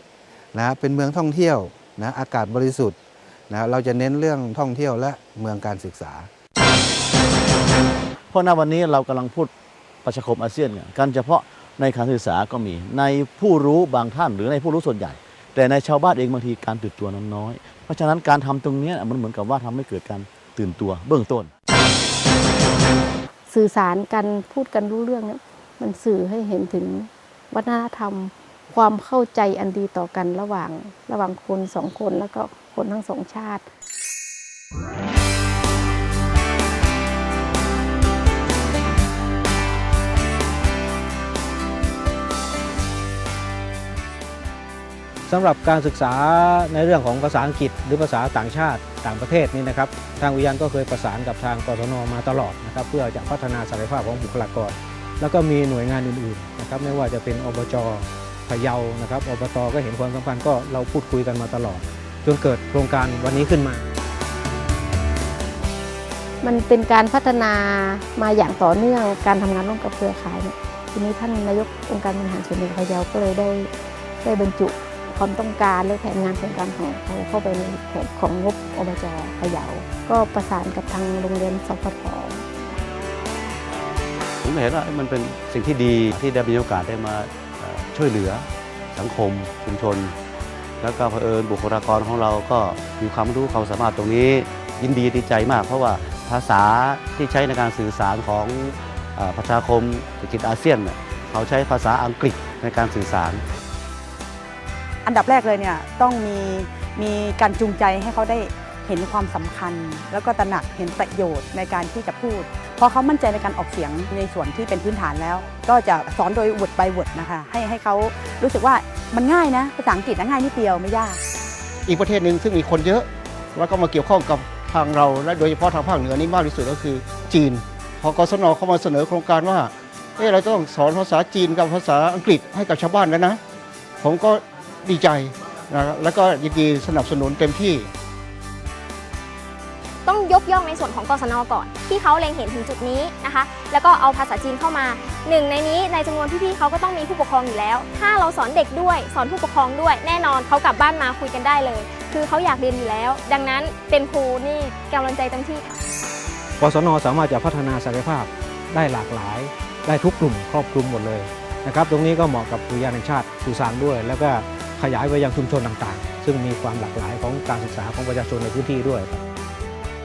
นะเป็นเมืองท่องเที่ยวนะอากาศบริสุทธิ์นะเราจะเน้นเรื่องท่องเที่ยวและเมืองการศึกษา เพราะณวันนี้เรากำลังพูดประชาคมอาเซียนเนี่ยกันเฉพาะในการศึกษาก็มีในผู้รู้บางท่านหรือในผู้รู้ส่วนใหญ่ แต่ในชาวบ้านเองบางทีการตื่นตัวนั้นน้อย เพราะฉะนั้นการทำตรงนี้มันเหมือนกับว่าทำให้เกิดการตื่นตัวเบื้องต้น สื่อสารกันพูดกันรู้เรื่องเนี่ยมันสื่อให้เห็นถึง วัฒนธรรม ความเข้าใจอันดีต่อกันระหว่างระหว่างคนสองคนแล้วก็คนทั้งสองชาติ สำหรับการศึกษาในเรื่องของภาษาอังกฤษ หรือภาษาต่างชาติต่างประเทศนี่นะครับ ทางอุทยานก็เคยประสานกับทางกศนมาตลอดนะครับ เพื่อจะพัฒนาศักยภาพของบุคลากร แล้วก็มีหน่วยงานอื่นๆนะครับไม่ว่าจะเป็นอบจพะเยานะครับอบตก็เห็นความสำคัญก็เราพูดคุยกันมาตลอด จนเกิดโครงการวันนี้ขึ้นมา มันเป็นการพัฒนามาอย่างต่อเนื่องการทำงานร่วมกับเครือข่ายเนี่ยทีนี้ท่านนายกองค์การบริหารส่วนจังหวัดพะเยาก็เลยได้ได้บรรจุความต้องการและแผนงานโครงการของเขาเข้าไปในแผนของงบอบจพะเยาก็ประสานกับทางโรงเรียนสพท ผมเห็นว่ามันเป็นสิ่งที่ดีที่ได้มีโอกาสได้มาช่วยเหลือสังคมชุมชน แล้วก็เผอิญบุคลากรของเราก็มีความรู้ความสามารถตรงนี้ ยินดีดีใจมาก เพราะว่าภาษาที่ใช้ในการสื่อสารของอประชาคมเศรษฐกิจอาเซียนเนี่ยเขาใช้ภาษาอังกฤษในการสื่อสาร อันดับแรกเลยเนี่ยต้องมีมีการจูงใจให้เขาได้เห็นความสำคัญ แล้วก็ตระหนักเห็นประโยชน์ในการที่จะพูด พราะเขามั่นใจในการออกเสียงในส่วนที่เป็นพื้นฐานแล้ว ก็จะสอนโดย word by word นะคะให้ให้เขารู้สึกว่ามันง่ายนะ ภาษาอังกฤษนะง่ายนิดเดียวไม่ยาก อีกประเทศหนึ่งซึ่งมีคนเยอะ แล้วก็มาเกี่ยวข้องกับทางเราและโดยเฉพาะทางภาคเหนือนี่มากที่สุดก็คือจีน พอกศนเข้ามาเสนอโครงการว่าเอ๊ะเราต้องสอนภาษาจีนกับภาษาอังกฤษให้กับชาวบ้านแล้วนะ ผมก็ดีใจนะแล้วก็ยินดีสนับสนุนเต็มที่ ต้องยกย่องในส่วนของกศนก่อน ที่เขาเล็งเห็นถึงจุดนี้นะคะ แล้วก็เอาภาษาจีนเข้ามาหนึ่งในนี้ในจำนวนพี่ๆเขาก็ต้องมีผู้ปกครองอยู่แล้ว ถ้าเราสอนเด็กด้วยสอนผู้ปกครองด้วย แน่นอนเขากลับบ้านมาคุยกันได้เลย คือเขาอยากเรียนอยู่แล้ว ดังนั้นเป็นครูนี่กำลังใจเต็มที่ค่ะกศนสามารถจะพัฒนาศักยภาพได้หลากหลาย ได้ทุกกลุ่มครอบคลุมหมดเลยนะครับตรงนี้ก็เหมาะกับอุทยานแห่งชาติสุสานด้วย แล้วก็ขยายไปยังชุมชนต่างๆ ซึ่งมีความหลากหลายของการศึกษาของประชาชนในพื้นที่ด้วยครับ